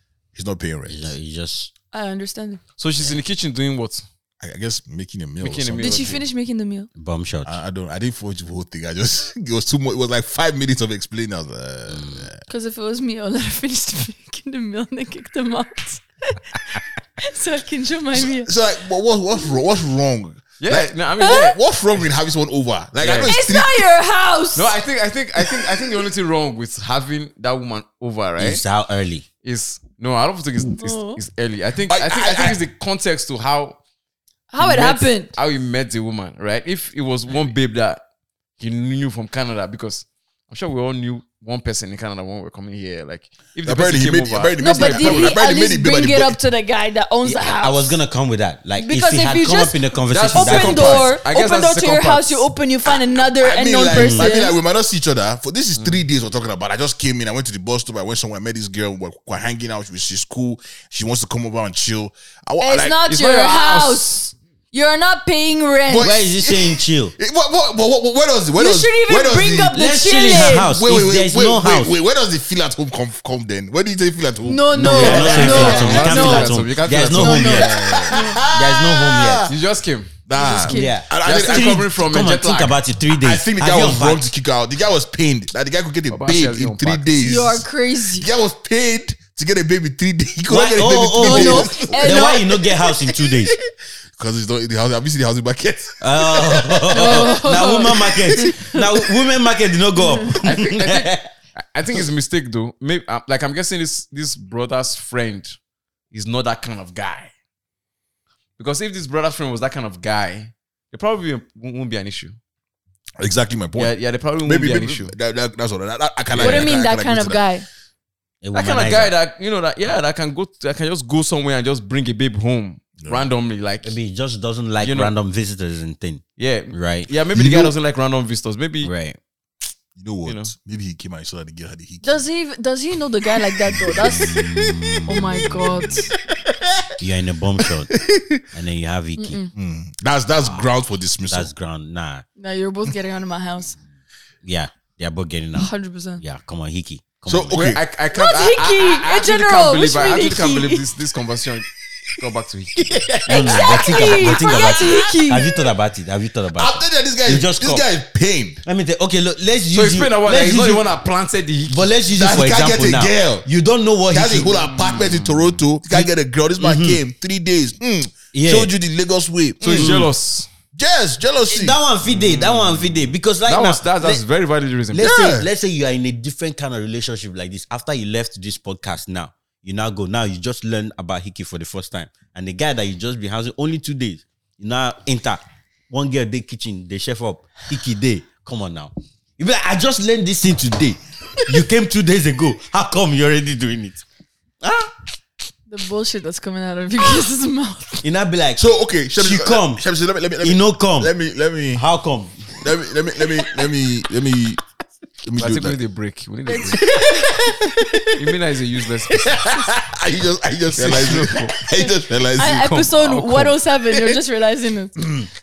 he's not paying rent. You know, you just I understand. So she's in the kitchen doing what? I I guess making a meal. or Making a something. meal. Did she finish making the meal? bomb shot. I, I don't. I didn't watch the whole thing. I just it was too much. It was like five minutes of explaining. I was like, uh, Because if it was me, I would have finished making the meal and then kicked them out. so I can show my meal. so like, but what, what's wrong? What's wrong? Yeah, Like- no, I mean, yeah. What's wrong with having someone over? Like I know Yeah. it's It's three, not your house. No, I think, I think, I think, I think the only thing wrong with having that woman over, right, It's how early. is no, I don't think it's it's, No. it's early. I think, I- I, think, I, I- think it's the context to how How he it met- happened. how he met the woman, right? If it was one babe that he knew from Canada, because I'm sure we all knew one person in Canada when we were coming here. Like, if the person apparently he came made. over, Apparently No, made but the- did he apparently at made least the bill at bring the it back. up to the guy that owns the I house? was gonna come with that. Like Because if he if had you come just up in the conversation, That's the that open second door. part. I guess Open door that's the to second your part. house. You open. You find another I mean, unknown like, person. Hmm. I mean, like, we might not see each other. For this is three days we're talking about. I just came in. I went to the bus stop. I went somewhere. I met this girl. We're, we're hanging out. She- She's cool. She wants to come over and chill. I, wa- I it's like- not it's not your your house. house. You're not paying rent. But- where is he saying chill? Eh, What, what, what, what, where does where You does, shouldn't even where does bring the, up the Let's chill in her chilling. house. Wait, if wait, there's wait, no wait, house, Wait, where does the feel at home come come then? Where do you say feel at home? No, no, you're not saying feel at no. home. You can't no, feel at no, you home. can't There's feel no at home yet. There's no home yet. you just came. Nah. kidding. Yeah. And I, think- I Just kidding. think- recovering from Come on, a jet think lag. about it. Three days. I think the Have guy you was unpacked? wrong to kick out. The guy was pained. Like the guy could get a Baba, she babe has in your three back. days. You are the crazy. guy was paid to get a baby three days. He couldn't Why? get a baby Oh, three oh, no. oh. days. Eh, Then no. why you not get house in two days? Because it's not in the house. Have you seen the housing market? Oh, now woman market. Now women market did not go up. I- I think it's a mistake though. Maybe uh, like I'm guessing this this brother's friend is not that kind of guy. Because if this brother's friend was that kind of guy, it probably won't- won't be an issue. Exactly my Yeah, point. yeah, they probably won't Maybe, be an maybe issue. that, that, that's what that, that, I can What do I you can- mean I that can kind agree of to guy? A That kind womanizer. of guy that you know that yeah that can go that can just go somewhere and just bring a babe home randomly like Maybe he just doesn't like You know- random visitors and thing. yeah Right. yeah maybe You the guy know- doesn't like random visitors maybe Right. You know what? You know. Maybe he came out and saw the girl had a hickey. Does he ev- does he know the guy like that though? That's oh my god. You're in a bomb shot, and then you have Vicky. Mm. That's that's ground for dismissal. That's ground. Nah, Now you're both getting out of my house. yeah, they're both getting out. Hundred percent. Yeah, come on, Hickey. Come So, on. okay. I, I can't. Not I, I- Hickey, I, I in actually general, can't believe. I which actually mean can't Hickey. believe this this conversation. Go back to Hickey. No, no, no, but think about- but think about it. Have you thought about it? Have you thought I'll about it? tell you, this guy, You is, just this come. guy is pained. Let me tell. Okay, look, let's use. So explain you, that one. that let's He's not use the you- one that planted the Hickey. But let's use you That for he can't example get a now. girl. You don't know what He has Hickey. a whole apartment in Toronto. He can't get a girl. This man came three days. Mm. Yeah. Showed you the Lagos way. Hmm. So he's jealous. Yes, jealousy. That one fit day. That one fit day. Because right That now, was that. That's very valid reason. Let's Yeah. say let's say you are in a different kind of relationship like this. After you left this podcast now, you now go now you just learn about Hickey for the first time. And the guy that you just been housing only two days, you now enter one girl day kitchen, they chef up, Hickey day. Come on now. You be like, I just learned this thing today. you came two days ago. How come you're already doing it? Ah, The bullshit that's coming out of your kids' mouth. you now be like, So okay, Shem- She let- come. Shem- let me let me let you me know come. let me let me How come? let me let me let me let me let me let me I do it think we like- need a break. We need a break. you mean that is a useless person. I just I just realized it. I just realized I, it. episode I'll come. 107, you're just realizing it.